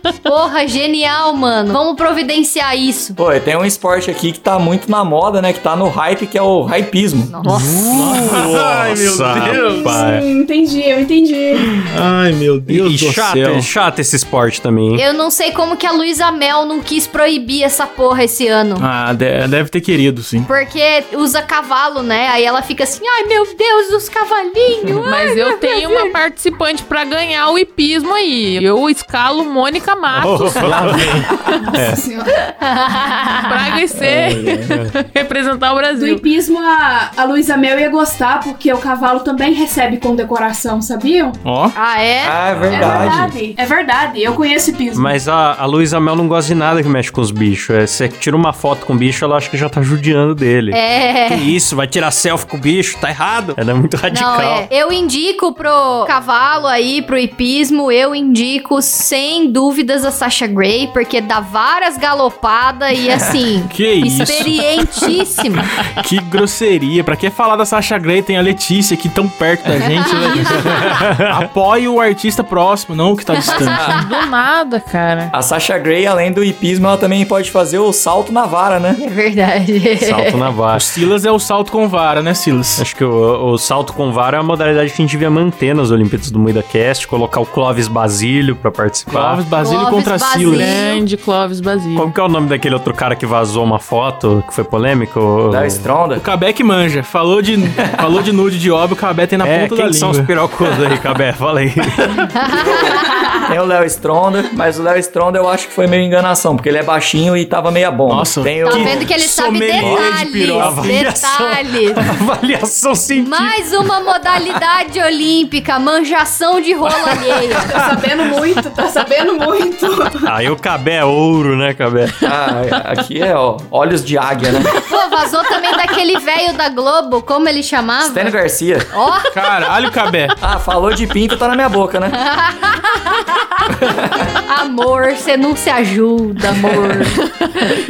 Porra, genial, mano. Vamos providenciar isso. Pô, e tem um esporte aqui que tá muito na moda, né? Que tá no hype, que é o hypismo. Nossa. Ai, meu Deus. Hum, entendi, eu entendi. Ai, meu Deus E do chato, céu. é chato esse esporte também, hein? Eu não sei como que a Luísa Mel não quis proibir essa porra esse ano. Ah, de- deve ter querido, sim. Porque usa cavalo, né? Aí ela fica assim, ai meu Deus, os cavalinhos. Mas eu tenho uma participante pra ganhar o hipismo aí. Eu escalo Mônica Matos É. Nossa Senhora. pra vencer, representar o Do Brasil. hipismo, a, a Luísa Mel ia gostar, porque o cavalo também recebe condecoração, sabiam? Ó. Ah, é? Ah, é É verdade. verdade, é verdade. Eu conheço hipismo. Mas a, a Luísa Mel não gosta de nada que mexe com os bichos. É, você tira uma foto com o bicho, ela acha que já tá judiando dele. É. Que isso, vai tirar selfie com o bicho, tá errado. Ela é muito radical. Não, é. Eu indico pro cavalo aí, pro hipismo, eu indico sem dúvidas a Sasha Grey, porque dá várias galopadas e assim. Que isso? experientíssima. Que grosseria. Pra que falar da Sasha Grey? Tem a Letícia aqui tão perto da gente. Né? Apoie o artista próximo, não o que tá distante. Do nada, cara. A Sasha Grey, além do hipismo, ela também pode fazer o salto na vara, né? É verdade. Salto na O vara. Silas é o salto com vara, né, Silas? Acho que o, o salto com vara é uma modalidade que a gente devia manter nas Olimpíadas do MoídaCast, colocar o Clóvis Basílio pra participar. Clóvis Basílio Clóvis contra Basílio. Silas. Grande Clóvis Basílio. Como que é o nome daquele outro cara que vazou uma foto que foi polêmico? Da Stronda. O Cabé manja. Falou de, falou de nude de óbvio, o Cabé tem na é, ponta quem da são os língua. pirocudos aí, Cabé? Fala aí. Tem o Léo Stronda, mas o Léo Stronda eu acho que foi meio enganação, porque ele é baixinho e tava meia bomba. Nossa. Tem Tá o... vendo que ele sabe sommelier de detalhes, piroca. detalhes. Avaliação científica. Mais uma modalidade olímpica, manjação de rola alheia. Tá sabendo muito, tá sabendo muito. Aí o Cabé é ouro, né, Cabé? Ah, aqui é, ó, olhos de águia, né? Pô, vazou também daquele velho da Globo, como ele chamava? Stênio Garcia. Ó, Caralho, Cabé. Ah, falou de pinto, tá na minha boca, né? amor, você não se ajuda, amor.